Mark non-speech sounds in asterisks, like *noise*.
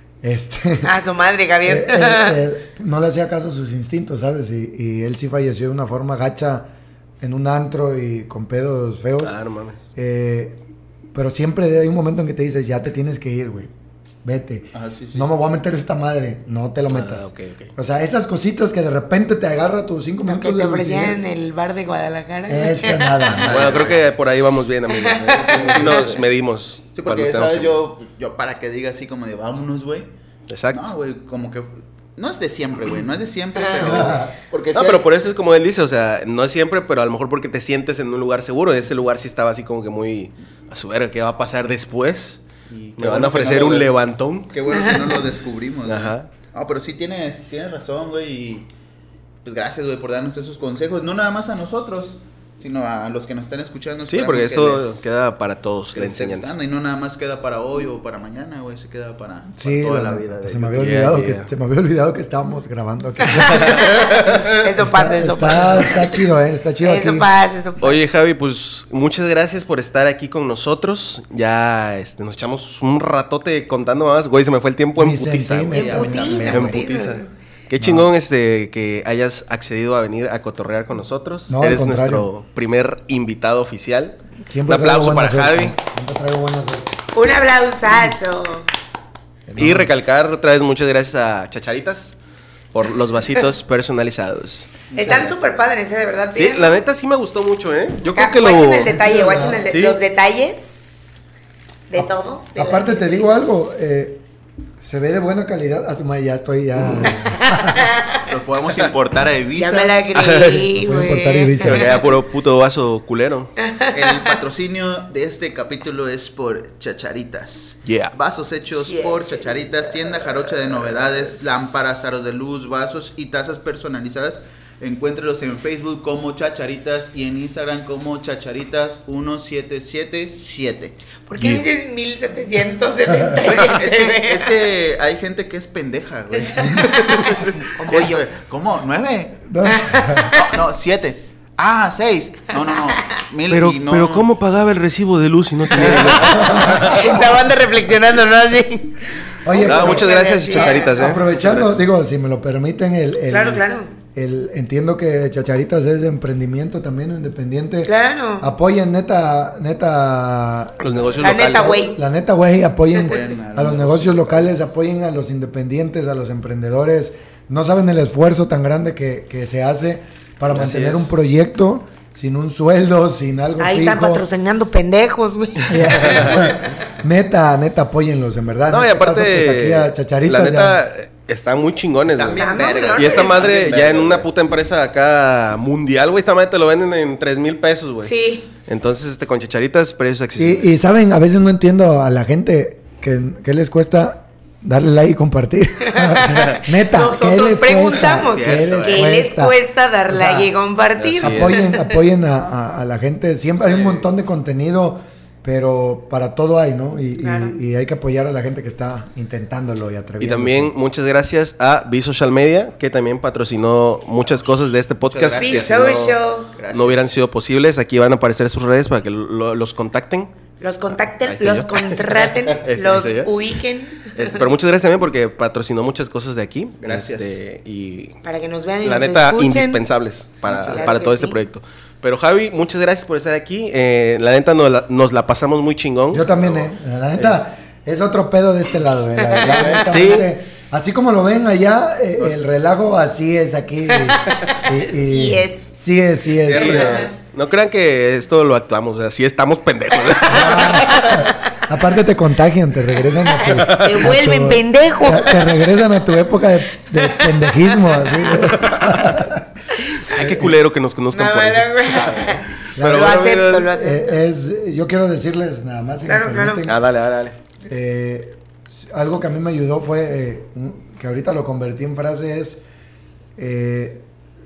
Este. A su madre, eh, Gabriel. eh, eh, no le hacía caso a sus instintos, ¿sabes? Y, y él sí falleció de una forma gacha en un antro y con pedos feos. ah, no mames. Eh, pero siempre hay un momento en que te dices, ya te tienes que ir, güey. Vete. Ah, sí, sí. No me voy a meter esta madre. No te lo metas. Ah, ok, ok. O sea, esas cositas que de repente te agarra tus cinco Lo *laughs* que minutos te de ofrecían en lucidez. el bar de Guadalajara. Eso nada. Bueno, creo que por ahí vamos bien, *laughs* amigos. Sí nos medimos. Sí, cuando porque, tenemos ¿sabes? que- Yo, pues, yo para que diga así como de vámonos, güey. Exacto. No, No, güey, como que... No es de siempre, güey, no es de siempre, pero... *laughs* Porque sí hay- pero por eso es como él dice, o sea, no siempre, pero a lo mejor porque te sientes en un lugar seguro. Ese lugar sí estaba así como que muy a su verga, ¿qué va a pasar después? Y qué Me van a bueno que no ofrecer lo un ves. levantón. Qué bueno que *laughs* no lo descubrimos, güey. Ajá. Ah, pero sí tienes, tienes razón, güey. y, Pues gracias, güey, por darnos esos consejos. No nada más a nosotros, sino a los que nos están escuchando. Sí, Esperamos porque que eso les- queda para todos, que la les esté enseñanza. gustando Y no nada más queda para hoy o para mañana, güey. Se queda para, para Sí, toda la la neta, vida. de se me ellos. había Yeah, olvidado yeah. que se me había olvidado que estábamos grabando aquí. *laughs* Eso *laughs* Está- pasa, eso está, pasa. Está chido, ¿eh? Está chido Eso aquí. pasa, eso pasa. Oye Javi, pues muchas gracias por estar aquí con nosotros. Ya este, nos echamos un ratote contando más. Güey, se me fue el tiempo en Ni putiza. sentí, güey. me- En putiza, En en putiza. putiza. Qué chingón este que hayas accedido a venir a cotorrear con nosotros. No, al Eres contrario. nuestro primer invitado oficial. Siempre un aplauso traigo para buena Javi. suerte. Siempre traigo buena suerte. Un aplausazo. Y recalcar otra vez muchas gracias a Chacharitas por los *laughs* vasitos personalizados. Están súper padres, ¿eh? De verdad. Sí, la neta sí me gustó mucho, ¿eh? Yo creo Ca- que lo... Guachen Ah, el detalle, guachen el de- Sí. los detalles de todo. de Aparte las te digo algo, películas. eh, se ve de buena calidad. A su madre, ya *laughs* estoy ya. Los podemos *laughs* importar a Ya Ibiza. me la creí, No puede importar güey. Ibiza. Se me caía puro puto vaso culero. Ah, El patrocinio de este capítulo es por Chacharitas. Yeah. Vasos hechos Yeah. por Chacharitas, tienda jarocha de novedades, lámparas, aros de luz, vasos y tazas personalizadas. Encuéntrelos en Facebook como Chacharitas y en Instagram como Chacharitas1777. ¿Por qué Yeah. dices *laughs* Oiga, es, que, 1777? es que hay gente que es pendeja, güey. Como Es- yo. ¿Cómo? ¿Nueve? No, No, no, siete. Ah, seis. No, no, no. Mil Pero, y no- pero ¿cómo pagaba el recibo de luz y no *laughs* tenía? *laughs* La banda reflexionando, ¿no? Así. Oye, No, pero- muchas gracias, Chacharitas, ¿eh? Aprovechando, digo, si me lo permiten, el, el- Claro, claro. el- entiendo que Chacharitas es de emprendimiento también, independiente. Claro. Apoyen, neta, neta. Los negocios La locales. neta, güey. La neta, güey, apoyen Bueno, a los negocios locales, apoyen a los independientes, a los emprendedores. No saben el esfuerzo tan grande que, que se hace para Así mantener es. un proyecto sin un sueldo, sin algo Ahí están fijo. patrocinando pendejos, *laughs* güey. neta, neta, apóyenlos, en verdad. No, y En este caso, pues, aquí aparte, a Chacharitas la y a- neta, están muy chingones, Están güey. bien Están vergas. Y esta Están madre, bien ya vergas, en una güey. puta empresa acá mundial, güey, esta madre te lo venden en 3 mil pesos, pues. güey. Sí. Entonces, este, con chicharitas, precios accesibles. Y, y, saben, a veces no entiendo a la gente que, que les cuesta darle like y *laughs* compartir. Neta. ¿qué Nosotros les preguntamos cuesta? ¿Qué les qué les cuesta? cuesta dar O sea, like y compartir. así es. Apoyen, apoyen a, a- a la gente. Siempre hay un Sí. montón de contenido, pero para todo hay, ¿no? Y, y- Claro. y hay que apoyar a la gente que está intentándolo y atreviéndose. Y también muchas gracias a B Social Media, que también patrocinó muchas cosas de este podcast. Muchas que Be gracias. si no- social. Gracias. No hubieran sido posibles. Aquí van a aparecer sus redes para que lo- los contacten. Los Ahí contacten, soy los yo. *laughs* contraten, Este, los soy yo. ubiquen. Este, pero muchas gracias también porque patrocinó muchas cosas de aquí. Gracias. Este, y Para que nos vean y la nos neta, escuchen. indispensables para, Claro para que todo sí. este proyecto. Pero Javi, muchas gracias por estar aquí. Eh, la neta nos la, nos la pasamos muy chingón. Yo también, ¿eh? La neta, es, otro pedo de este lado, ¿eh? La verdad, honestamente, Así como lo ven allá, eh, el relajo así es aquí. y- y- y- *laughs* Sí es. Sí es, sí es. Sí, Qué eh, real. no crean que esto lo actuamos, así estamos *laughs* pendejos. Aparte te contagian, te regresan a tu... Te a vuelven pendejo. Te, te regresan a tu época de, de pendejismo, así. Ay, qué culero que nos conozcan No, por eso. no, no. Lo acepto, lo acepto. Eh, es, yo quiero decirles nada más. si me Claro, claro. permiten, Ah, dale, dale, dale. Eh, s- algo que a mí me ayudó fue, eh, un- que ahorita lo convertí en frase, es eh,